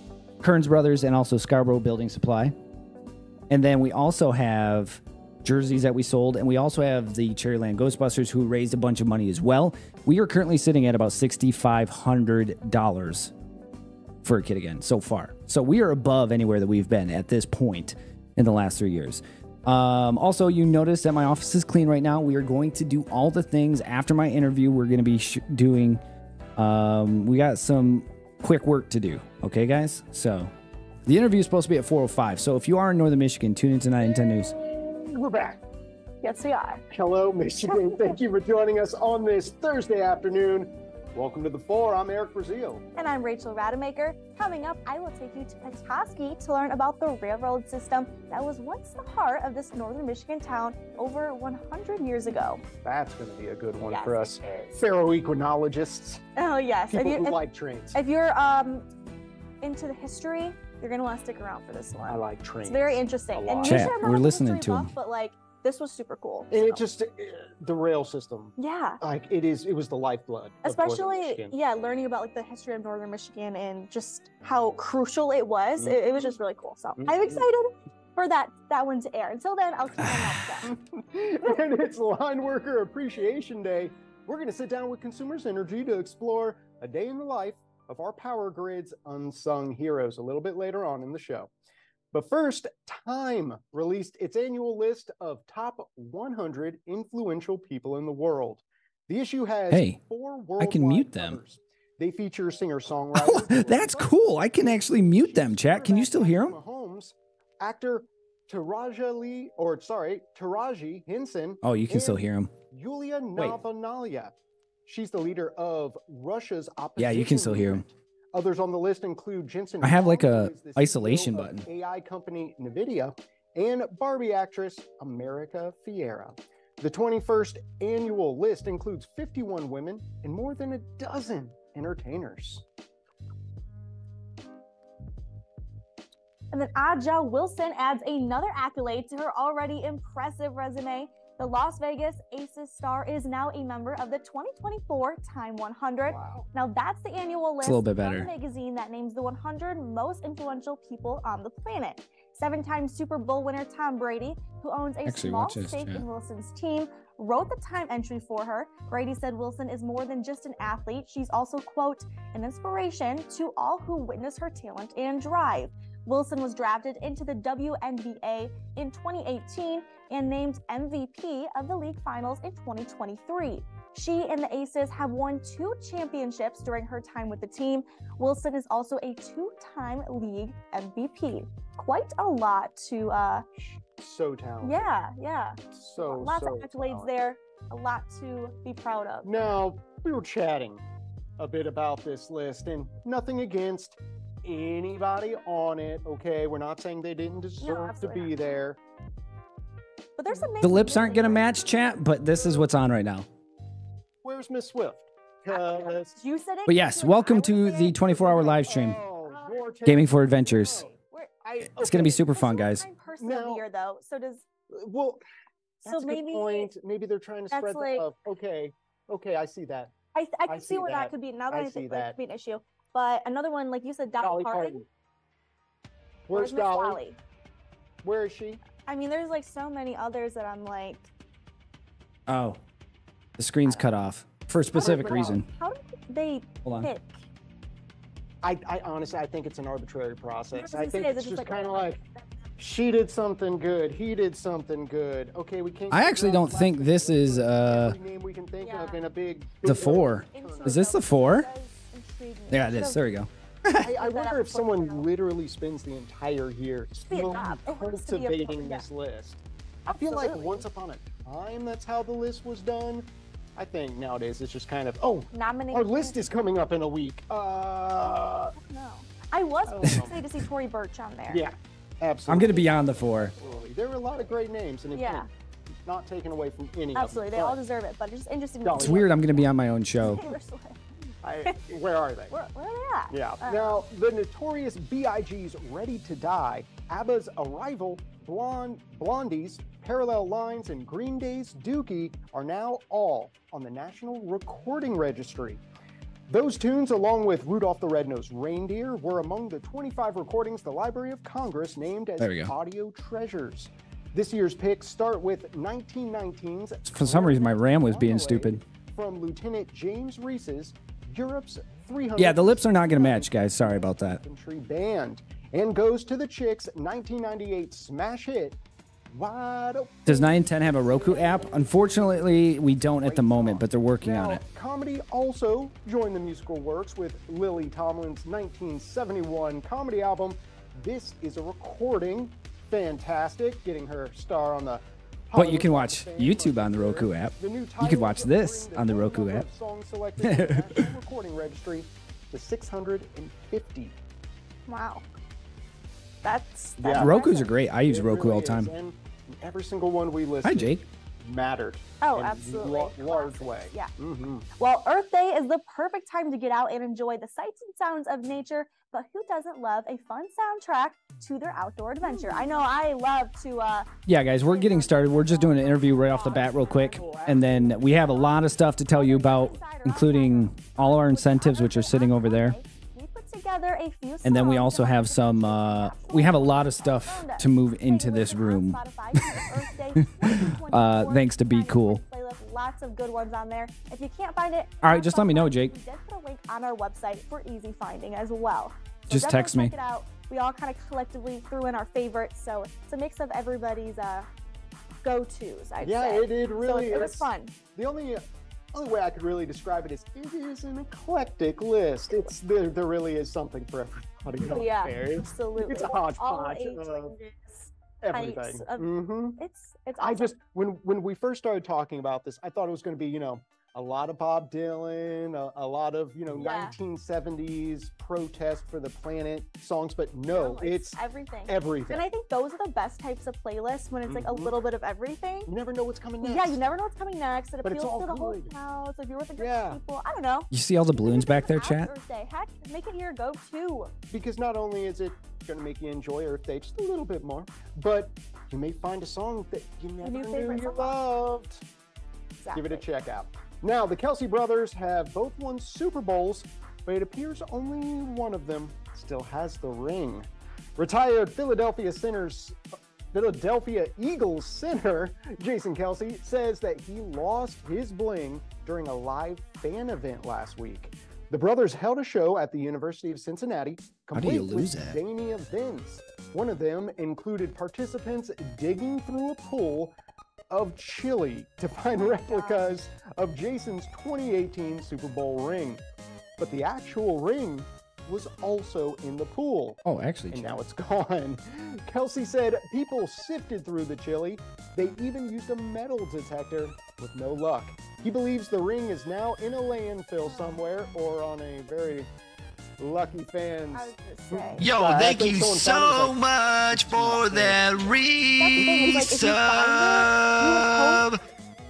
Kearns Brothers, and also Scarborough Building Supply. And then we also have jerseys that we sold, and we also have the Cherryland Ghostbusters who raised a bunch of money as well. We are currently sitting at about $6,500 for a kid again so far. So we are above anywhere that we've been at this point in the last three years. Um, also, you notice that my office is clean right now. We are going to do all the things after my interview. We're going to be doing. Um, we got some quick work to do. Okay, guys. So the interview is supposed to be at 4:05. So if you are in Northern Michigan, tune in tonight in 10 News. We're back. Yes, we are. Hello, Michigan. Thank you for joining us on this Thursday afternoon. Welcome to the four. I'm Eric Brazil. And I'm Rachel Rademacher. Coming up, I will take you to Petoskey to learn about the railroad system that was once the heart of this northern Michigan town over 100 years ago. That's going to be a good one Yes, for us it is. ferroequinologists, Oh yes. If, people you, who if, like trains. if you're um into the history, you're gonna want to stick around for this one. I like trains. It's very interesting. a And lot. usually Chat, I'm we're listening history to 'em. buff, But like this was super cool. And it just uh, the rail system, yeah. like it is. It was the lifeblood. Especially yeah, learning about like the history of northern Michigan and just how crucial it was. It, it was just really cool. So I'm Mhm. excited for that that one to air. Until then, I'll keep my mouth shut. and it's Line Worker Appreciation Day. We're going to sit down with Consumers Energy to explore a day in the life of our power grid's unsung heroes a little bit later on in the show. But first, Time released its annual list of top 100 influential people in the world. The issue has Hey, four I worldwide can mute them. covers. They feature singer Oh, songwriter. that's cool. I can actually mute them, chat. Can you still hear them? Mahomes, actor Taraji Lee, or sorry, Taraji Henson. Oh, you can still hear them. Yulia Navalnaya. She's the leader of Russia's opposition. Yeah, you can still hear 'em. Movement. Others on the list include Jensen. I have, like, a who is the isolation button. AI company Nvidia, and Barbie actress America Ferrera. The 21st annual list includes 51 women and more than a dozen entertainers. And then A'ja Wilson adds another accolade to her already impressive resume. The Las Vegas Aces star is now a member of the 2024 Time 100. Wow. Now that's the annual list a little bit from better. the magazine that names the 100 most influential people on the planet. Seven-time Super Bowl winner Tom Brady, who owns a Actually, small watch this, stake chat. in Wilson's team, wrote the time entry for her. Brady said Wilson is more than just an athlete; she's also quote an inspiration to all who witness her talent and drive. Wilson was drafted into the WNBA in 2018 and named MVP of the league finals in 2023. She and the Aces have won two championships during her time with the team. Wilson is also a two time league MVP. Quite a lot to, uh, So talented. yeah, yeah. So Lots so of accolades talented. there, a lot to be proud of. Now, we were chatting a bit about this list and nothing against anybody on it. Okay, we're not saying they didn't deserve to be not. there. But there's some The lips aren't going to match chat, but this is what's on right now. Where's Miss Swift? 'Cause- You said it. But yes, welcome to the 24 hour live stream. Oh, oh Gaming for Adventures. We're- I, It's going to be super fun, guys. time person of the Now- year, though. So does uh, Well, so that's a good maybe point. Maybe they're trying to spread like- the love. Okay, okay, I see that. I, I I can see see where that. that could be. Now that I I, think that that. could be an issue. But another one, like you said, Dolly, Dolly Parton. Parton. Where's Miss Dolly? Where is she? I mean, there's like so many others that I'm like, Oh, the screen's cut off for a specific know. reason. how do they Hold on. pick? I, I honestly, I think it's an arbitrary process. I think say, it's is it just like, kind of like she did something good, he did something good. Okay, we can't. I actually don't think this is, uh, name we can think of in a big. The four. Is this the four? Does me. Yeah, it is. So- There we go. I, I wonder if someone we literally spends the entire year be a slowly job. It has to be a- cultivating yeah. this list. I feel like once upon a time, that's how the list was done. I think nowadays it's just kind of, oh, Nominate. our list is coming up in a week. Uh, No. I was I excited to see Tory Burch on there. yeah, absolutely. I'm going to be on the four. Absolutely. There were a lot of great names, and Yeah. not taken away from any Absolutely. of They all deserve it, but it's just interesting. It's weird. I'm going to be on my own show. Taylor Swift. I, where are they? Where, where are they at? Yeah. Uh, now, the notorious B.I.G.'s Ready to Die, ABBA's Arrival, Blonde, Blondie's Parallel Lines, and Green Day's Dookie are now all on the National Recording Registry. Those tunes, along with Rudolph the Red-Nosed Reindeer, were among the 25 recordings the Library of Congress named as There we go. audio treasures. This year's picks start with 1919's For some reason, my RAM was being stupid. From Lieutenant James Reese's Europe's 300 Yeah, the lips are not going to match, guys. Sorry about that. Band and goes to the Chicks 1998 smash hit Wide Open. Does 910 have a Roku app? Unfortunately, we don't at the moment, but they're working on it. Comedy also joined the musical works with Lily Tomlin's 1971 comedy album. This is a recording. Fantastic. Getting her star on the. But you can watch Walk of Fame YouTube on the. Roku app. You can watch this on the Roku app. of Songs selected in the Recording Registry to 650. Wow. That's, Yeah. Roku's are great. I use Roku all the time. Every single one we listed Hi, Jake. Mattered. Oh, in a absolutely. la- large Classics, way. Yeah. hmm Well, Earth Day is the perfect time to get out and enjoy the sights and sounds of nature, but who doesn't love a fun soundtrack to their outdoor adventure? I know I love to uh Yeah, guys, we're getting started. We're just doing an interview right off the bat, real quick. And then we have a lot of stuff to tell you about, including all our incentives, which are sitting over there. And then we also have some, uh, we have a lot of stuff to move into this room. Uh, thanks to Be Cool. Lots of good ones on there. If you can't find it, All right, just let me know. Jake. We did put a link on our website for easy finding as well. So Just text me. Check it out. We all kind of collectively threw in our favorites, so it's a mix of everybody's uh, go-tos. I'd Yeah, say. it, it So really it, it was fun. The only only way I could really describe it is it is an eclectic list. It's there. There really is something for everybody out Yeah, there. It's absolutely. it's a hodgepodge of everything. of- hmm It's it's. I just when when we first started talking about this, I thought it was going to be you know a lot of Bob Dylan, a, a lot of you know Yeah. 1970s protest for the planet songs, but no, it's everything. everything. And I think those are the best types of playlists when it's like a Mhm. little bit of everything. you never know what's coming next. Yeah, you never know what's coming next. It But it's appeals to the whole good. house. If you're with a group Yeah. of people, I don't know. You see all the balloons back there, Happy chat? Earth Day. Heck, make it your go-to. because not only is it going to make you enjoy Earth Day just a little bit more, but you may find a song that you never new knew you song. loved. Exactly. Give it a check out. Now, the Kelce brothers have both won Super Bowls, but it appears only one of them still has the ring. Retired Philadelphia Sinners. Philadelphia Eagles center Jason Kelce says that he lost his bling during a live fan event last week. The brothers held a show at the University of Cincinnati, How do you complete with that? zany events. One of them included participants digging through a pool of chili to find oh replicas of Jason's 2018 Super Bowl ring. But the actual ring was also in the pool Oh, actually, and now it's gone. Kelce said people sifted through the chili. They even used a metal detector with no luck. He believes the ring is now in a landfill somewhere or on a very lucky fan's. I was gonna say. Yo, Uh, thank you someone found it, so like, much for that thing, like, you find resub.